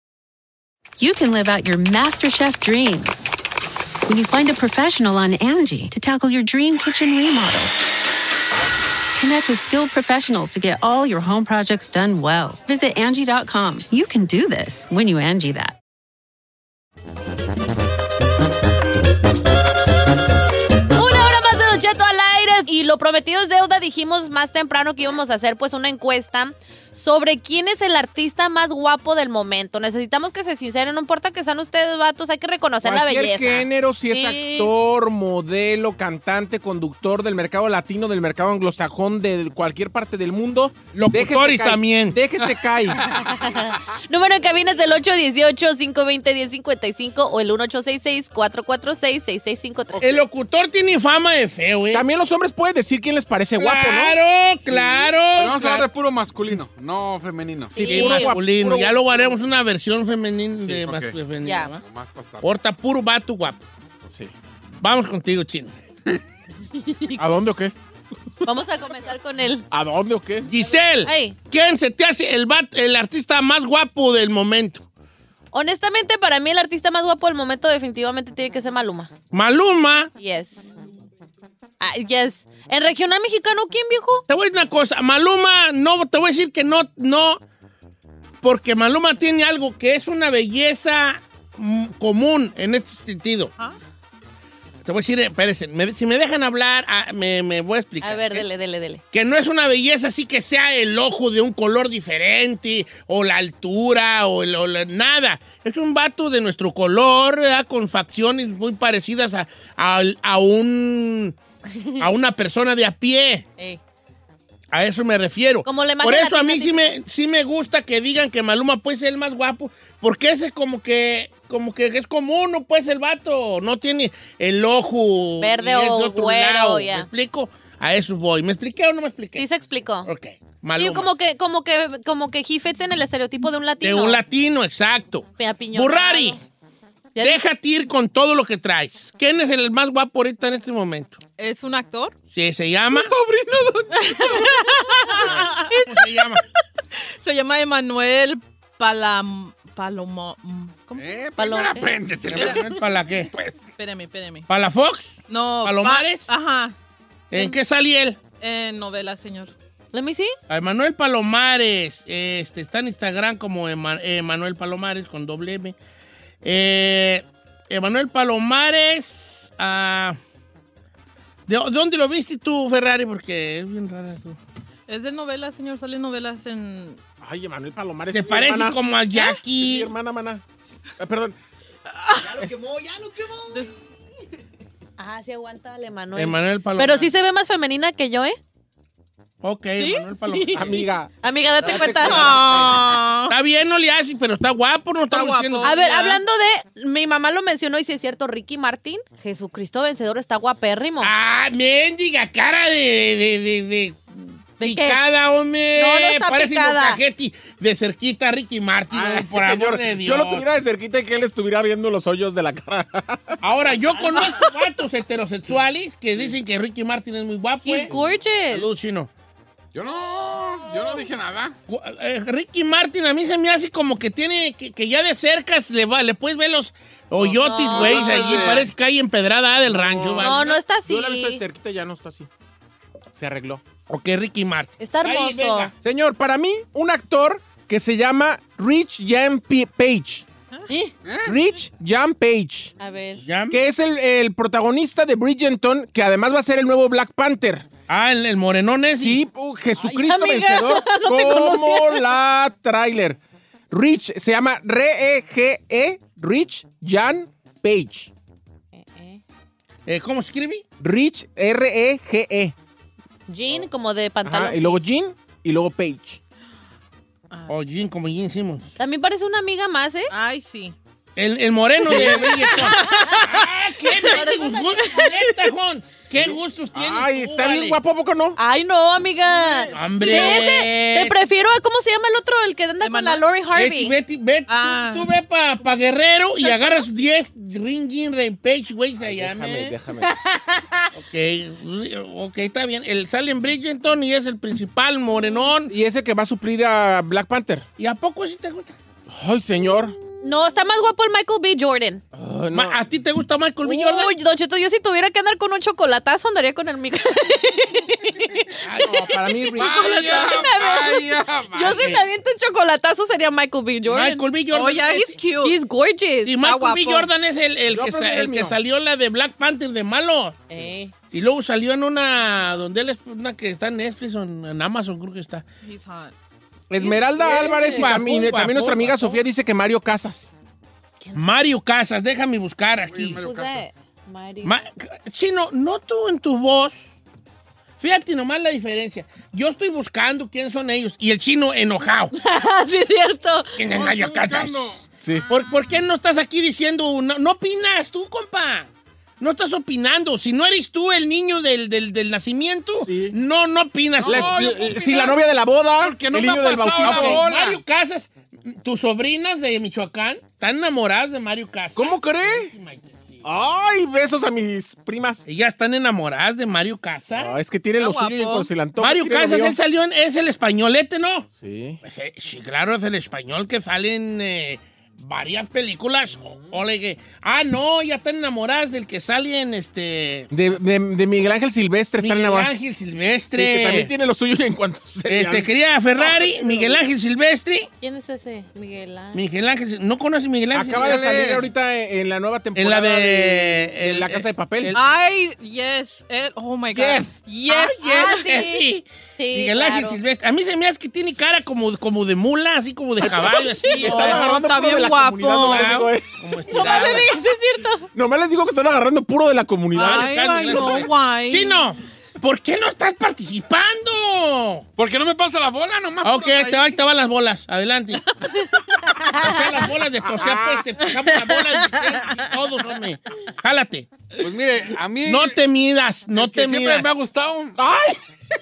You can live out your MasterChef dream when you find a professional on Angie to tackle your dream kitchen remodel. Connect with skilled professionals to get all your home projects done well. Visit Angie.com. You can do this when you Angie that. Una hora más de Don Cheto al aire. Y lo prometido es deuda. Dijimos más temprano que íbamos a hacer pues una encuesta sobre quién es el artista más guapo del momento. Necesitamos que se sinceren. No importa que sean ustedes vatos, hay que reconocer la Cualquier belleza. género, si es Sí. actor, modelo, cantante, conductor del mercado latino, del mercado anglosajón, de cualquier parte del mundo. Locutores caer, también. Déjese caer. Número en cabina es el 818-520-1055 o el 1866-446-6653. El locutor tiene fama de feo, ¿eh? También los hombres pueden decir quién les parece guapo, ¿no? Claro, claro. Pero vamos a claro. hablar de puro masculino, no femenino. Sí, Sí. puro Puro masculino. guapo. ya luego haremos una versión femenina de ok. mas- femenina, Ya. ¿va? Nomás pa' estar- Horta, puro vato guapo. Sí. Vamos contigo, chino. ¿A dónde o qué? Vamos a comenzar con él. ¿A dónde o qué? Giselle, Ey. ¿quién se te hace el, vato- el artista más guapo del momento? Honestamente, para mí el artista más guapo del momento definitivamente tiene que ser Maluma. Maluma. Yes. Ah, yes. En regional mexicano, ¿quién, viejo? Te voy a decir una cosa. Maluma, no, te voy a decir que no, no. Porque Maluma tiene algo que es una belleza mm, común en este sentido. Te voy a decir, espérense, me- si me dejan hablar, ah, me, me voy a explicar. A ver, ¿ok? dele, dele, dele. Que no es una belleza así que sea el ojo de un color diferente o la altura o, el- o la- nada. Es un vato de nuestro color, ¿verdad? con facciones muy parecidas a, a- a un, a una persona de a pie. Ey. A eso me refiero. Como la imagen Por eso a latina mí que- sí me, sí me gusta que digan que Maluma puede ser el más guapo, porque ese como que como que es común, no puede ser el vato, no tiene el ojo Verde y es de o otro güero, lado. ya. ¿Me explico? A eso voy. ¿Me expliqué o no me expliqué? Sí se explicó. Ok. Sí, Maluma. como que, como que, como que he fits en el estereotipo de un de latino. un latino, exacto. Apiñonado. Burrari, Ya- déjate ir con todo lo que traes. ¿Quién es el más guapo ahorita en este momento? ¿Es un actor? Sí, se llama. ¿Cómo se llama? Se llama Emanuel Palam... Palomo... mm, ¿Cómo? Eh, Paloma. primero apréndete. ¿Para la qué? Espérame, espérame. ¿Para la Fox? No. ¿Palomares? pa- ajá. ¿En qué salía él? En novela, señor. Let me see. A Emanuel Palomares, este, está en Instagram como Ema- Emanuel Palomares con doble M. Eh, Emanuel Palomares, ah, ¿de, de dónde lo viste tú, Ferrari? Porque es bien rara tú. Es de novela, señor. Sale en novelas en... Ay, Emanuel Palomares. Se es mi parece hermana. como a Sí, Jackie. hermana, mana. Ah, perdón. Ah, sí aguanta el Emanuel. Emanuel Palomares. Pero sí se ve más femenina que yo, ¿eh? Ok, Emanuel Palomares. Amiga. Amiga, date cuenta. Ah. Está bien, no le haces, pero está guapo, no Está estamos guapo. diciendo. A ver, Ya. hablando de. Mi mamá lo mencionó y si es cierto, Ricky Martín, Jesucristo vencedor está guapérrimo. Ah, mendiga cara de. de, de, de- ¿De qué? picada, hombre. No, no está Parece picada. molcajete de cerquita Ricky Martin, Ay, por amor señor, de Dios. yo lo tuviera de cerquita y que él estuviera viendo los hoyos de la cara. Ahora, yo conozco vatos heterosexuales que dicen que Ricky Martin es muy guapo. He's eh. gorgeous. Salud, chino. Yo no, yo no dije nada. Gu- eh, Ricky Martin a mí se me hace como que tiene, que, que ya de cerca se le va, le puedes ver los hoyotis, No, güey, no, allí no. parece calle empedrada del rancho, ¿vale? No, no está Yo la he visto de así. cerquita y ya no está así. Se arregló. Ok, Ricky Martin. Está Ahí, venga. hermoso. Señor, para mí, un actor que se llama Rich Jan P- Page. ¿Sí? Rich Jan Page. A ver. ¿Ya? Que es el, el protagonista de Bridgerton, que además va a ser el nuevo Black Panther. Ah, el, el morenón es. Sí, uh, Jesucristo Ay, amiga, vencedor. no te como la trailer. Rich se llama R-E-G-E, E, Rich Jan Page. Eh, ¿Cómo escribí? Rich R-E-G-E. Jean, como de pantalón. E. Ajá, y luego Jean y luego Page. O Jim, como Jim Simmons. También parece una amiga más, ¿eh? Ay, sí. El, el moreno de reggaetón. ¡Ah, qué bien, gustos, neta, Juan! ¡Qué gustos tienes! Ay, tú, está vale! bien guapo, ¿a poco no? Ay, no, amiga. ¡Hombre! De ese, te prefiero a, ¿cómo se llama el otro? El que anda con la Emanuel. Lori Betty, Harvey. Betty, Betty, Ah. tú, tú ve para pa Guerrero y agarras 10 Ringing Rampage, güey, se llama. Déjame, déjame. Ok, ok, está bien. El Salen Bridgerton y es el principal morenón. ¿Y ese que va a suplir a Black Panther? ¿Y a poco sí te gusta? Ay, señor. No, está más guapo el Michael B. Jordan. Ay, no. Ma- ¿A ti te gusta Michael B. Jordan? Uy, Don Cheto, yo si tuviera que andar con un chocolatazo, andaría con el mic. Ay, no, para mí, Vaya, vaya, yo vaya. si me aviento un chocolatato sería Michael B. Jordan. Michael B. Jordan. Oh, yeah, he's cute. He's gorgeous. Y Michael Está B. guapo. Jordan es el, el Yo que, sa- prefiero el el que mío. salió en la de Black Panther de malo. Eh. Y luego salió en una donde él es una que está en Netflix o en en Amazon, creo que está. He's hot. Esmeralda Bien, Álvarez y, guapo, tam- y guapo, también nuestra amiga guapo. Sofía dice que Mario Casas. Mario Casas, déjame buscar aquí. Mario Who's Casas. that? Mighty- Ma- Chino, noto en tu voz. Fíjate nomás la diferencia. Yo estoy buscando quién son ellos. Y el chino enojado. sí, es cierto. ¿Quién es No, Mario estoy Casas? buscando. Sí. ¿Por, por qué no estás aquí diciendo, no, no opinas tú, compa? No estás opinando. Si no eres tú el niño del, del- del nacimiento, Sí. no, no opinas. La- No, eh, yo- si la novia de la boda, Porque no el me ha niño del pasado la bautizo. Ok, boda. Mario Casas, tus sobrinas de Michoacán están enamoradas de Mario Casas. ¿Cómo cree? Ay, besos a mis primas. Ellas están enamoradas de Mario Casas. Ah, es que tiene Está lo suyo y guapo. cuando se le antoja, Mario quiere lo Casas, mío. él salió en, es el españolete, ¿no? Sí. Pues, eh, sí, claro, es el español que sale en eh, varias películas. O- ole, que- ah, no, ya están enamoradas del que sale en este. De, de, de Miguel Ángel Silvestre está Miguel enamorado. Ángel Sí, Silvestre. que también tiene lo suyo y en cuanto se. Este, quería Ferrari, Miguel Ángel Silvestre. ¿Quién es ese? Miguel Ángel. Miguel Ángel, ¿no conoces a Miguel Ángel? Acaba de Miguel, salir eh. ahorita en, en la nueva en la temporada de. de el- La Casa de Papel. el- Ay, yes. Ed- oh my God. Yes. Yes. Ah, yes, eh, sí. Sí, Miguel Ángel claro. Silvestre. A mí se me hace que tiene cara como, como de mula, así como de caballo, así. Están No, agarrando está puro bien de la guapo. comunidad, nomás les digo, eh. como No estirado. más le digas, es cierto. Nomás les digo que están agarrando puro de la comunidad. Ay, I know why. Chino, ¿por qué no estás participando? ¿Por qué no me pasa la bola nomás? Ah, Ok, puros ahí ahí? te, va- ahí te van las bolas. Adelante. Tosea las bolas de tosea, pues, te pegamos las bolas de Vicente y todos, hombre. Jálate. Pues mire, a mí. No te midas, no el que te Siempre midas. me ha gustado.